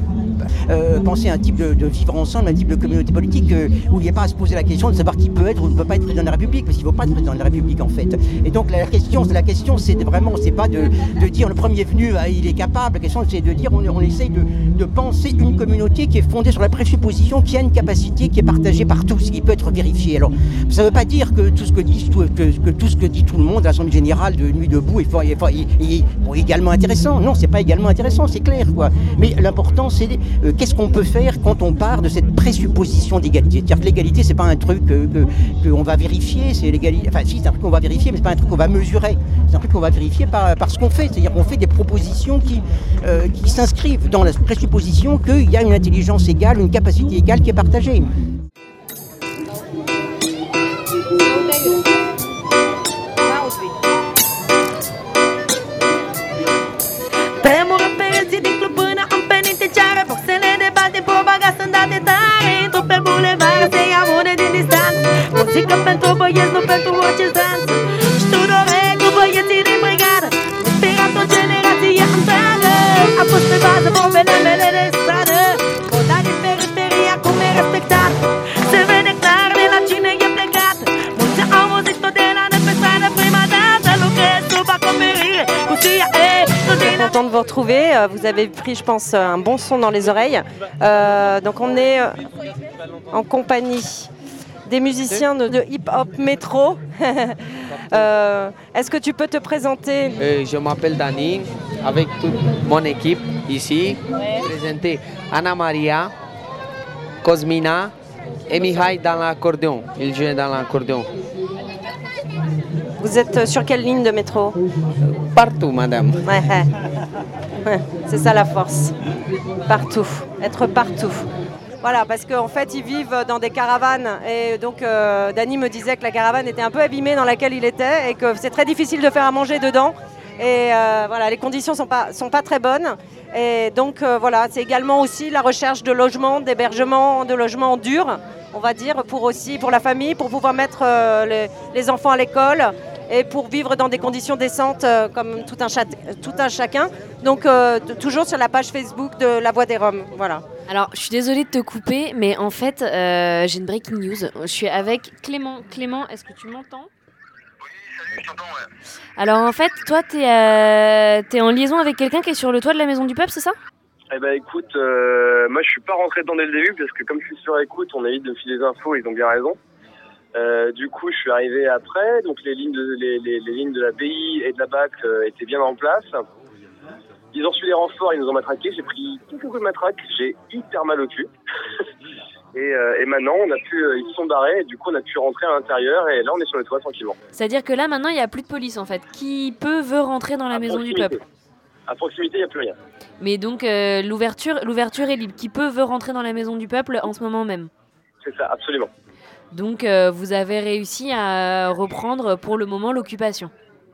Euh, penser un type de, vivre ensemble, un type de communauté politique euh, où il n'y a pas à se poser la question de savoir qui peut être ou ne peut pas être président de la République, parce qu'il ne faut pas être président de la République en fait. Et donc la question, la question c'est vraiment, c'est pas de, dire le premier venu, ah, il est capable. La question c'est de dire on, essaye de, de penser une communauté qui est fondée sur la présupposition qu'il y a une capacité qui est partagée par tous, qui peut être vérifiée. Alors ça ne veut pas dire que tout ce que dit tout, que, tout ce que dit tout le monde à l'Assemblée générale de Nuit debout est, également intéressant. Non, c'est pas également intéressant, c'est clair quoi. Mais l'important c'est euh, qu'est-ce qu'on peut faire quand on part de cette présupposition d'égalité? C'est-à-dire que l'égalité c'est pas un truc que, qu'on va vérifier, c'est l'égalité. Enfin c'est un truc qu'on va vérifier, mais c'est pas un truc qu'on va mesurer. C'est un truc qu'on va vérifier par, par ce qu'on fait. C'est-à-dire qu'on fait des propositions qui, euh, qui s'inscrivent dans la présupposition qu'il y a une intelligence égale, une capacité égale qui est partagée. Muzică pentru băieți, nu pentru orice danță Știu doresc cu băieții din brigadă Inspirat o generație întreagă A fost pe bază bombele mele de stradă Moda din periferie acum e respectat Se vede clar de la cine e plecat Mulți au auzit-o de la de pe stradă Prima dată lucrez sub acoperire Cu CIA Très content de vous retrouver. Euh, Vous avez pris, je pense, un bon son dans les oreilles. Euh, donc on est euh, en compagnie des musiciens de, de hip-hop métro. Euh, Est-ce que tu peux te présenter? Euh, je m'appelle Dani, avec toute mon équipe ici. Présenter Anna Maria, Cosmina et Mihai dans l'accordéon. Il joue dans l'accordéon. Vous êtes euh, sur quelle ligne de métro? Partout, madame. Ouais, ouais. Ouais, c'est ça la force. Partout, être partout. Voilà, parce qu'en fait, ils vivent dans des caravanes. Et donc, euh, Dany me disait que la caravane était un peu abîmée dans laquelle il était et que c'est très difficile de faire à manger dedans. Et euh, voilà, les conditions ne sont pas, sont pas très bonnes. Et donc euh, voilà, c'est également aussi la recherche de logements, d'hébergements, de logements durs, on va dire, pour aussi pour la famille, pour pouvoir mettre euh, les, enfants à l'école et pour vivre dans des conditions décentes comme tout un, chacun. Donc toujours sur la page Facebook de La Voix des Roms. Voilà. Alors, je suis désolée de te couper, mais en fait, euh, j'ai une breaking news. Je suis avec Clément. Clément, est-ce que tu m'entends? Alors, en fait, toi, t'es es en liaison avec quelqu'un qui est sur le toit de la maison du peuple, c'est ça? Eh ben écoute, euh, moi je suis pas rentré dedans dès le début parce que comme je suis sur écoute, on évite de me filer des infos, ils ont bien raison. Euh, du coup, je suis arrivé après, donc les lignes de, les, les- les lignes de la BI et de la BAC euh, étaient bien en place. Ils ont reçu les renforts, ils nous ont matraqués, j'ai pris tout beaucoup de matraques, j'ai hyper mal au cul. et, euh, et maintenant, on a pu, euh, ils se sont barrés, et du coup on a pu rentrer à l'intérieur et là on est sur le toit tranquillement. C'est-à-dire que là, maintenant, il n'y a plus de police, en fait. Qui peut, veut rentrer dans la maison du peuple? À proximité, il n'y a plus rien. Mais donc, euh, l'ouverture l'ouverture est libre. Qui peut, veut rentrer dans la maison du peuple en ce moment même? C'est ça, absolument. Donc, vous avez réussi à reprendre pour le moment l'occupation.